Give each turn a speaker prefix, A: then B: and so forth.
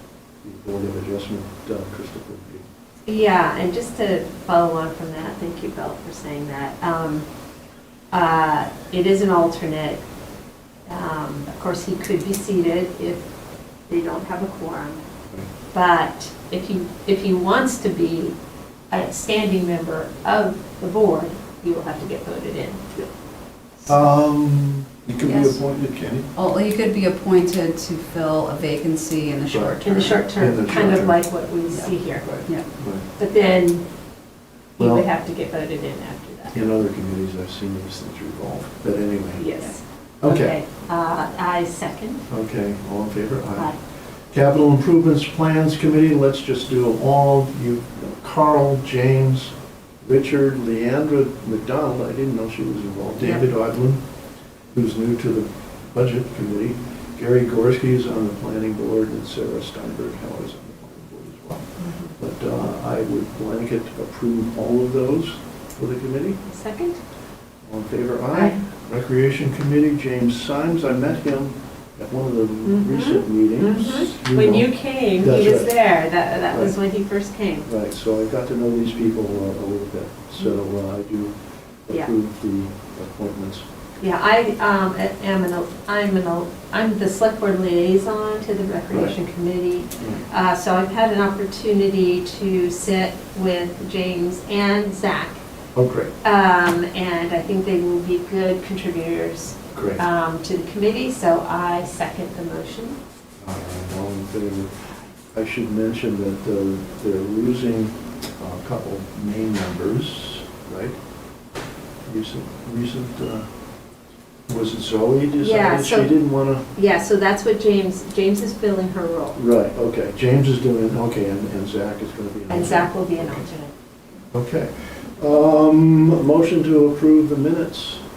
A: the Board of Adjustment, uh, Christopher. B.
B: Yeah, and just to follow on from that, thank you, Bill, for saying that. Um, uh, It is an alternate. Um, Of course, he could be seated if they don't have a quorum. But if he, if he wants to be a standing member of the board, he will have to get voted in.
A: Um, you can be
C: Yes.
A: appointed, can you?
C: Well, you could be appointed to fill a vacancy in the short
B: In
C: term.
B: the short
A: In
B: term,
A: the
B: kind
A: short
B: of
A: term.
B: like what we see here.
C: Yeah.
B: But then he
A: Well-
B: would have to get voted in after that.
A: In other committees, I've seen these things revolve, but anyway.
B: Yes.
A: Okay,
B: Uh, I second.
A: okay, all in favor?
B: Aye.
A: Capital Improvements Plans Committee, let's just do them all. You, Carl, James, Richard, Leandra McDonald, I didn't know she was involved.
C: Yeah.
A: David Odlin, who's new to the Budget Committee. Gary Gorski's on the Planning Board, and Sarah Steinberg Heller's on the Planning Board as well. But uh, I would blanket approve all of those for the committee.
B: Second?
A: All in favor, aye.
B: Aye.
A: Recreation Committee, James Symes, I met him at one of the
B: Mhm.
A: recent meetings.
B: Mhm. When
A: know.
B: you came,
A: That's
B: he was
A: right.
B: there. That, that was when he first came.
A: Right, so I got to know these people uh, a little bit, so uh, I do
B: Mm-hmm. Yeah.
A: approve the appointments.
B: Yeah, I, um, am an, I'm an, I'm the select board liaison to the recreation committee. Uh, so I've had an opportunity to sit with James and Zach.
A: Oh, great,
B: Um, and I think they will be good contributors,
A: great. All
B: um, to the committee, so I second the motion.
A: right, Uh, all in favor. I should mention that uh, they're losing a couple main members, right? Recent, recent, uh, was it Zoe
B: Yeah,
A: decided she
B: so-
A: didn't want to?
B: Yeah, so that's what James, James is filling her role,
A: Right, okay, James is doing, okay, and and Zach is going to be. an
B: and
A: alternate.
B: Zach will be an alternate.
A: Okay. Um, Motion to approve the minutes.